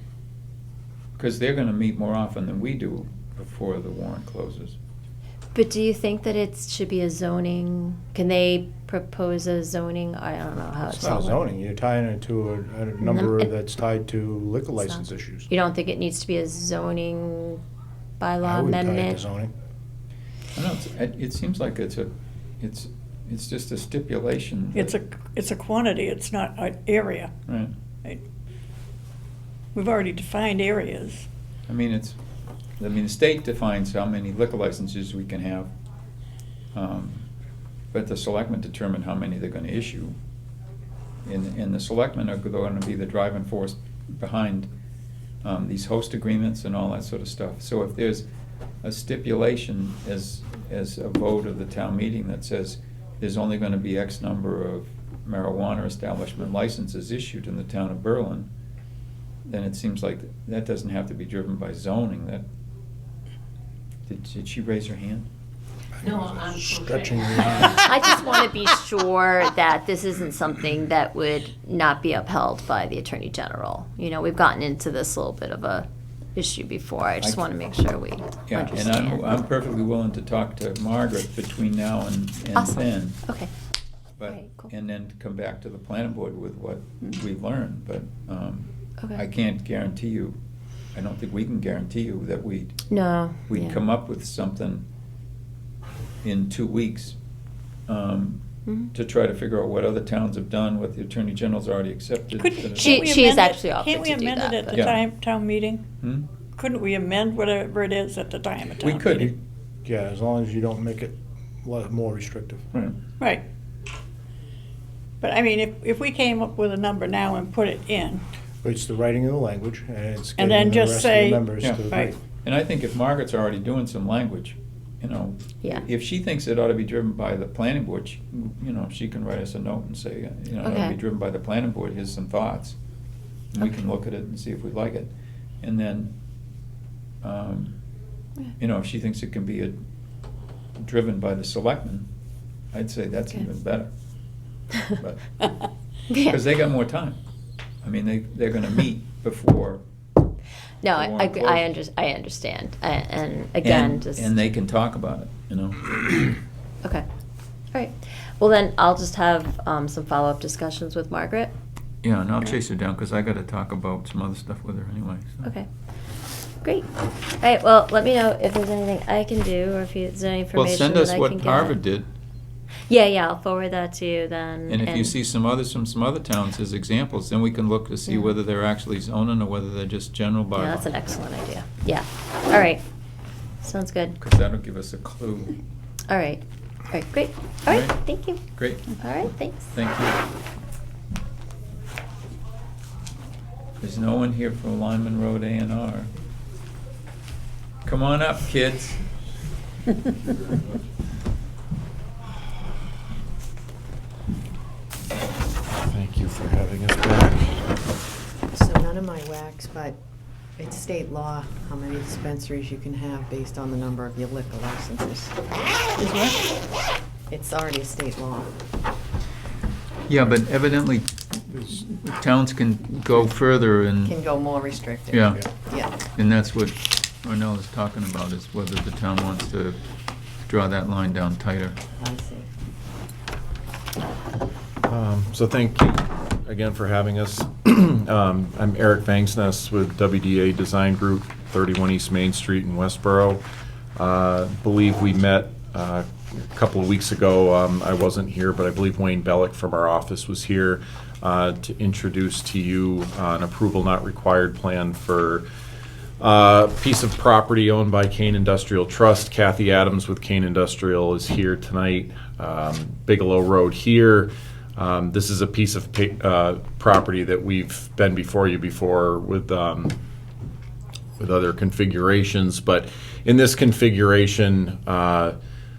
Because they're gonna meet more often than we do before the warrant closes. But do you think that it should be a zoning, can they propose a zoning, I don't know how Uh, it's. It's not all- zoning, you're tying it to a, a number it- that's tied to liquor It's license not- issues. You don't think it needs to be a zoning bylaw I would tie it to amendment? zoning. I don't, know, it, it seems like it's a, it's, it's just a stipulation. It's a, it's a quantity, it's not an area. Right, right? We've already defined areas. I mean, it's, I mean, the state defines how many liquor licenses we can have. um, But the selectmen determine how many they're gonna issue. And, and the selectmen are gonna be the driving force behind um, these host agreements and all that sort of stuff. So if there's a stipulation as, as a vote of the town meeting that says there's only gonna be X number of marijuana establishment licenses issued in the town of Berlin, then it seems like that doesn't have to be driven by zoning, that, did, did she raise her hand? No, I'm. Stretching okay. your mind. I just want to be sure that this isn't something that would not be upheld by the Attorney General. You know, we've gotten into this little bit of a issue before. I just I- want to make sure we Yeah, and I'm, I'm understand. perfectly willing to talk to Margaret between now and, and Awesome. then. Okay. But, Alright, cool. and then come back to the planning board with what Mm. we've learned, but, um, Okay. I can't guarantee you, I don't think we can guarantee you that we'd, No. yeah. we'd come up with something in two weeks, um, Mhm. to try to figure out what other towns have done, what the attorney general's already accepted. Could, da- da- da. She- can't we she has amend it- actually offered to do Can't we amend that, it at but- the Yeah. time, town meeting? Hmm? Couldn't we amend whatever it is at the time of town We meeting? could, Yeah, as long as you don't make it le- more restrictive. right. Right. But I mean, if, if we came up with a number now and put it in, But it's the writing of the language and it's And getting then the just rest of say- the members to Yeah. agree. right, And I think if Margaret's already doing some language, you know, Yeah. if she thinks it ought to be driven by the planning board, she, you know, she can write us a note and say, you know, it ought to Okay. be driven by the planning board, here's some thoughts. And we can Okay. look at it and see if we like it. And then, um, Yeah. you know, if she thinks it can be a, driven by the selectmen, I'd say that's Okay. even better. but- Yeah. Cause they got more time. I mean, they, they're gonna meet before. No, the I, warrant I, I closes. under, I understand. A- And again, And- just. And they can talk about it, you know? Okay. All right. Well, then I'll just have um, some follow-up discussions with Margaret. Yeah, and I'll chase her down, because I gotta talk about some other stuff with her anyway, so. Okay. Great. All right, well, let me know if there's anything I can do or if you- there's any Well, information send that I us can get. what Harvard did, Yeah, yeah, I'll forward that to you then. and if you see some others from some other towns as examples, then we can look to see Yeah. whether they're actually zoning or whether they're just general bylaw. Yeah, that's an excellent idea. Yeah. All right. Sounds good. Because that'll give us a clue. All right. All right, great. All right, Right. thank you. Great, All right, thanks. thank you. There's no one here for Lyman Road A and R. Come on up, kids. Thank you for having us back. So none of my wax, but it's state law how many dispensaries you can have based on the number of your liquor licenses. It's already state law. Yeah, but evidently It's- towns can go further and. Can go more restrictive. Yeah, yeah. Yeah. and that's what Arnell is talking about, is whether the town wants to draw that line down tighter. I see. Um, So thank you again for having us. Um, I'm Eric Fangsness with WDA Design Group, 31 East Main Street in Westboro. Uh, Believe we met uh, a couple of weeks ago. Um, I wasn't here, but I believe Wayne Bellick from our office was here uh, to introduce to you uh, an approval not required plan for Uh, Piece of property owned by Kane Industrial Trust. Kathy Adams with Kane Industrial is here tonight. Um, Bigelow Road here. Um, This is a piece of pa- uh, property that we've been before you before with um, with other configurations, but in this configuration, uh,